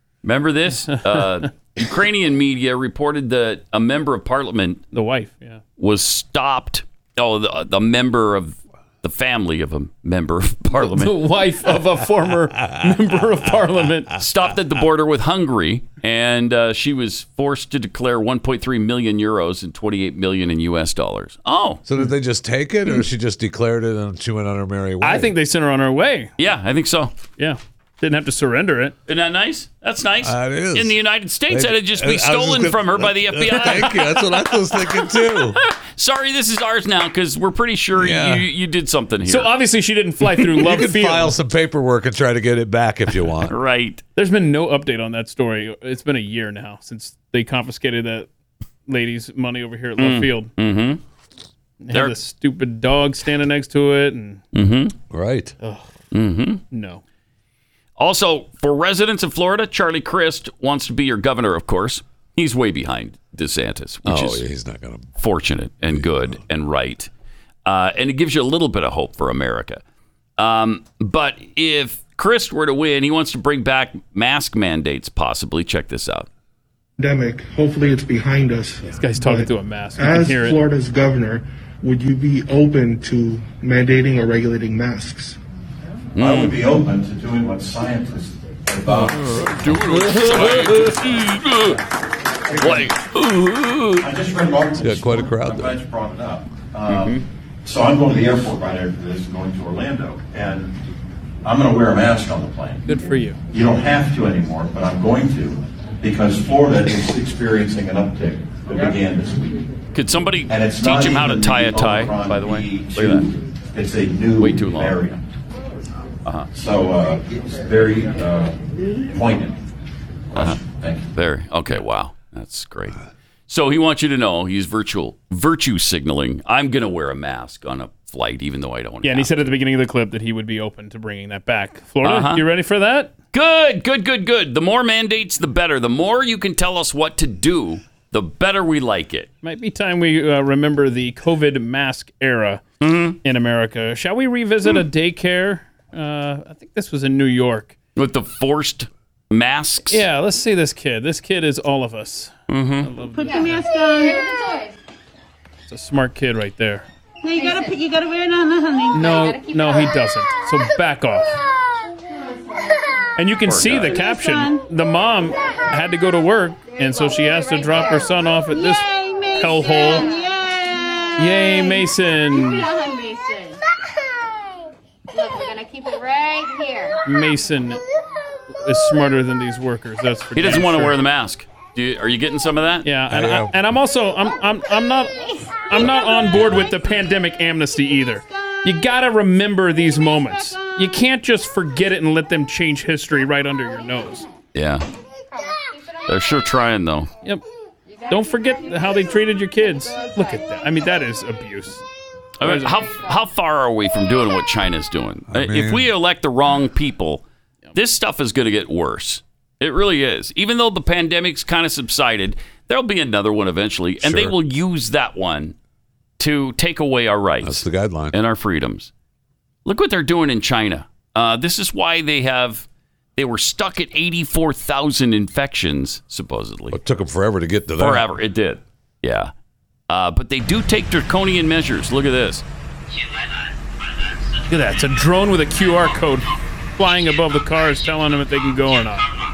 Remember this? Uh, Ukrainian media reported that a member of parliament, the wife, yeah, was stopped. Oh, the, the member of the family of a member of parliament, The wife of a former member of parliament, stopped at the border with Hungary, and uh, she was forced to declare 1.3 million euros and 28 million in U.S. dollars. Oh. So did they just take it, or she just declared it and she went on her merry way? I think they sent her on her way. Yeah, I think so. Yeah, didn't have to surrender it. Isn't that nice? That's nice. Uh, it is. In the United States, They- that'd just I be was just stolen gonna- from her by the uh, FBI. thank you. That's what I was thinking too. Sorry, this is ours now because we're pretty sure Yeah. you, you did something here. So uh, obviously she didn't fly through you Love can Field. file some paperwork and try to get it back if you want. right. There's been no update on that story. It's been a year now since they confiscated that lady's money over here at Love Mm. Field. Mm-hmm. They had They're- the stupid dog standing next to it, and Mm-hmm. Right. Mm-hmm. no. Also, for residents of Florida, Charlie Crist wants to be your governor, of course. He's way behind DeSantis, which Oh, is yeah, he's not gonna- fortunate and good and right. Uh, and it gives you a little bit of hope for America. Um, but if Crist were to win, he wants to bring back mask mandates, possibly. Check this out. pandemic. Hopefully, it's behind us. This guy's talking through a mask. You can As hear it. Florida's governor, would you be open to mandating or regulating masks? I would be open to doing what scientists about. I just read an article. Yeah, quite a crowd I'm there. glad you brought it up. Uh, So I'm going to the airport right after this, going to Orlando, and I'm going to wear a mask on the plane. Good for you. You don't have to anymore, but I'm going to because Florida is experiencing an uptick that began this week. Could somebody And it's teach not him how to even tie a the tie, Omicron by the way? B2. Look at It's a new Way too long. variant. Uh-huh. So uh, it's very uh, poignant. Uh-huh. There. Okay. Wow. That's great. So he wants you to know he's virtual virtue signaling. I'm going to wear a mask on a flight, even though I don't. Yeah, and he said at the beginning of the clip that he would be open to bringing that back. Florida, Uh-huh. you ready for that? Good. Good. Good. Good. The more mandates, the better. The more you can tell us what to do, the better we like it. Might be time we uh, remember the COVID mask era Mm-hmm. in America. Shall we revisit Mm. a daycare? Uh, I think this was in New York. With the forced masks? Yeah, let's see this kid. This kid is all of us. Mm-hmm. Put the mask on. It's a smart kid right there. No, you gotta put, you gotta wear it on, honey. No, no, he doesn't. So back off. And you can Poor see guy. the caption. The mom had to go to work, and so she has to drop her son off at this hellhole. Yay, Mason! on, Mason. Look, we're gonna keep it right here. Mason is smarter than these workers. That's for He doesn't damn want to sure. wear the mask. Do you, are you getting some of that? Yeah, and, I, and I'm also I'm I'm I'm not I'm not on board with the pandemic amnesty either. You gotta remember these moments. You can't just forget it and let them change history right under your nose. yeah. They're sure trying though. Yep. Don't forget how they treated your kids. Look at that. I mean, that is abuse. I mean, how how far are we from doing what China's doing? if mean- we elect the wrong people, this stuff is going to get worse. It really is. Even though the pandemic's kind of subsided, there'll be another one eventually, and they Sure. will use that one to take away our rights. That's the guideline and our freedoms. Look what they're doing in China. Uh, this is why they have they were stuck at eighty four thousand infections supposedly. It took them forever to get to that. Forever. It did. Yeah. Uh, but they do take draconian measures. Look at this. Look at that. It's a drone with a QR code flying above the cars telling them if they can go or not.